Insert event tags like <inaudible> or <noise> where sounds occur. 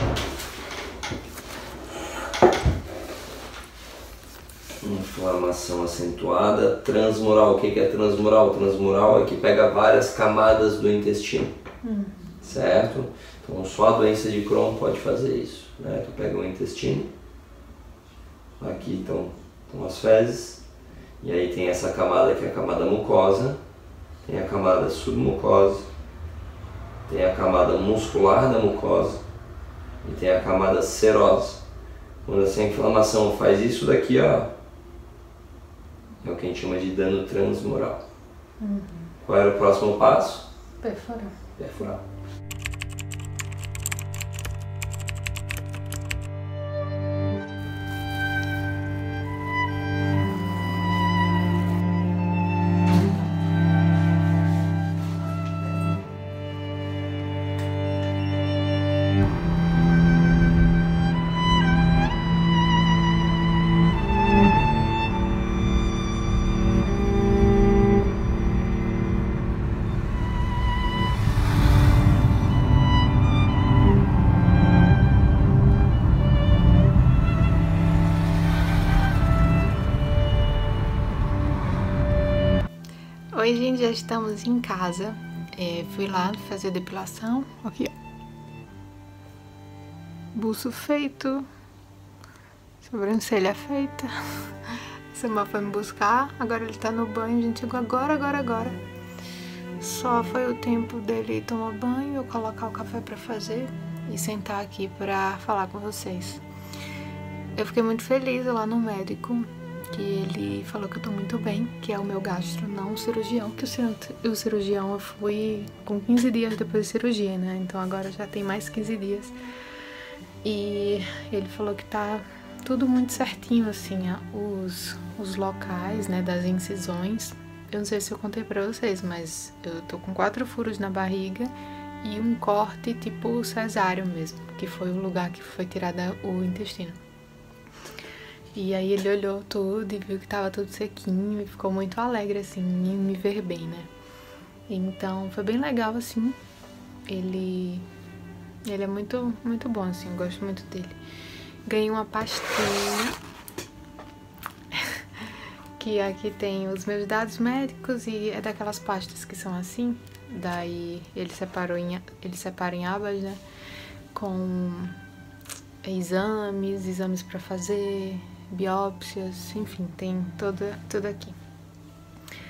Inflamação acentuada. Transmural. O que é transmural? Transmural é que pega várias camadas do intestino. Hum. Certo? Então só a doença de Crohn pode fazer isso. Né? Tu pega o intestino. Aqui estão, estão as fezes. E aí tem essa camada que é a camada mucosa tem a camada submucosa, tem a camada muscular da mucosa e tem a camada serosa. Quando essa inflamação faz isso daqui, ó, é o que a gente chama de dano transmural. Uhum. Qual era o próximo passo? Perfurar. Perfurar. Oi, gente, já estamos em casa. É, fui lá fazer depilação. Aqui, ó. Buço feito. Sobrancelha feita. <laughs> Samuel foi me buscar. Agora ele tá no banho. A gente agora, agora, agora. Só foi o tempo dele tomar banho, eu colocar o café para fazer e sentar aqui para falar com vocês. Eu fiquei muito feliz lá no médico que ele falou que eu tô muito bem, que é o meu gastro, não o cirurgião, que o cirurgião eu fui com 15 dias depois da cirurgia, né? Então agora já tem mais 15 dias. E ele falou que tá tudo muito certinho, assim, os, os locais, né, das incisões. Eu não sei se eu contei pra vocês, mas eu tô com quatro furos na barriga e um corte tipo cesáreo mesmo, que foi o lugar que foi tirada o intestino. E aí ele olhou tudo e viu que tava tudo sequinho e ficou muito alegre, assim, em me ver bem, né? Então foi bem legal, assim. Ele. Ele é muito, muito bom, assim, eu gosto muito dele. Ganhei uma pastinha. <laughs> que aqui tem os meus dados médicos e é daquelas pastas que são assim. Daí ele separou em, ele separa em abas, né? Com exames, exames para fazer, biópsias, enfim, tem toda, tudo aqui.